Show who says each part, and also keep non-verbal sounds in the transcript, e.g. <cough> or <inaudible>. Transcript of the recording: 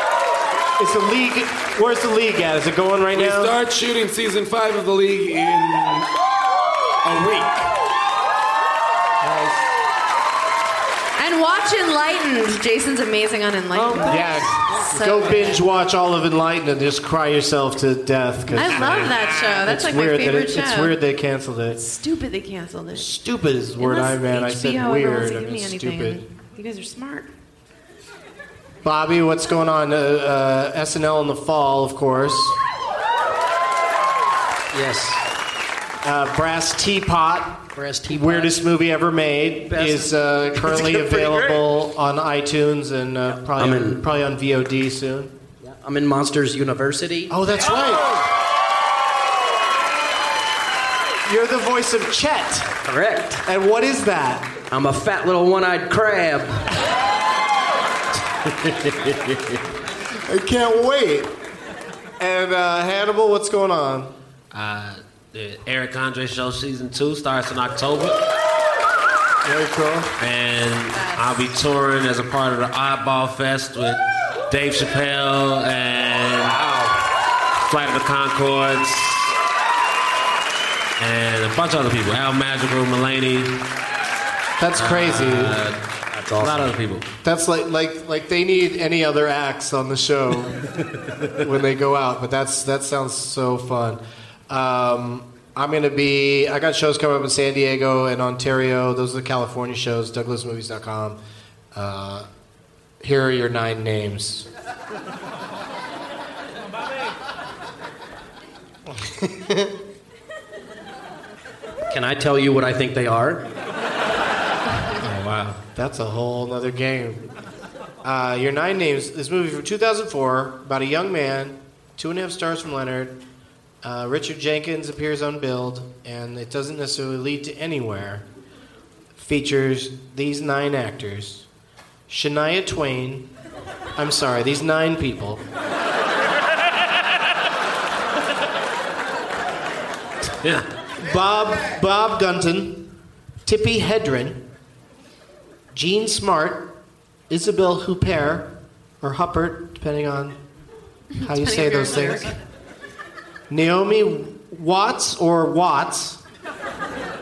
Speaker 1: It's the league. Where's the league at? Is it going right
Speaker 2: We
Speaker 1: now?
Speaker 2: start shooting season five of the league in a week.
Speaker 3: And watch Enlightened. Jason's amazing on Enlightened.
Speaker 1: Yeah,
Speaker 3: So
Speaker 1: Oh, go
Speaker 3: good.
Speaker 1: binge watch all of Enlightened and just cry yourself to death. 'cause,
Speaker 3: I
Speaker 1: uh,
Speaker 3: love that show. That's
Speaker 1: it's
Speaker 3: like my
Speaker 1: weird
Speaker 3: favorite
Speaker 1: that it-
Speaker 3: show.
Speaker 1: It's weird they canceled it.
Speaker 3: Stupid they canceled it.
Speaker 1: Stupid is the word
Speaker 3: Unless
Speaker 1: I meant. I said
Speaker 3: HBO ever wants
Speaker 1: weird.
Speaker 3: to
Speaker 1: I
Speaker 3: give
Speaker 1: mean
Speaker 3: me anything.
Speaker 1: stupid.
Speaker 3: You guys are smart.
Speaker 1: Bobby, what's going on? Uh, uh, SNL in the fall, of course. Yes. Uh, Brass Teapot.
Speaker 4: Brass Teapot.
Speaker 1: Weirdest movie ever made
Speaker 4: Best-
Speaker 1: is uh,
Speaker 4: <laughs> It's
Speaker 1: currently
Speaker 4: gonna be great.
Speaker 1: available on iTunes and uh, probably, on,
Speaker 4: I'm in.
Speaker 1: probably on VOD soon.
Speaker 4: I'm in Monsters University.
Speaker 1: Oh, that's right. You're the voice of Chet.
Speaker 4: Correct.
Speaker 1: And what is that?
Speaker 4: I'm a fat little one-eyed crab.
Speaker 1: I can't wait. And uh, Hannibal, what's going on?
Speaker 5: Uh, the Eric Andre Show season two starts in October.
Speaker 1: Very cool.
Speaker 5: And I'll be touring as a part of the Oddball Fest with Dave Chappelle and Flight of the Concords and a bunch of other people. Al Magical, Mulaney.
Speaker 1: That's crazy.
Speaker 5: that's A lot of other people.
Speaker 1: That's like like like they need any other acts on the <laughs> show when they go out, but that's that sounds so fun. Um, I'm gonna be. I got shows coming up in San Diego and Ontario. Those are the California shows. DouglasMovies.com. Uh, here are your nine names.
Speaker 4: Can I tell you what I think they are?
Speaker 5: Oh wow,
Speaker 1: that's a whole nother game. Uh, Your Nine Names. This movie from 2004 about a young man, two and a half stars from Leonard. Uh, Richard Jenkins appears on Build, and it doesn't necessarily lead to anywhere. Features these nine actors: Shania Twain. I'm sorry, these nine people. Bob Bob Gunton, Tippy Hedren, Jean Smart, Isabel Huppert, or Huppert, depending on how you
Speaker 5: Depending
Speaker 1: say
Speaker 5: if you're
Speaker 1: those
Speaker 5: in New
Speaker 1: things. <laughs> Naomi Watts or Watts,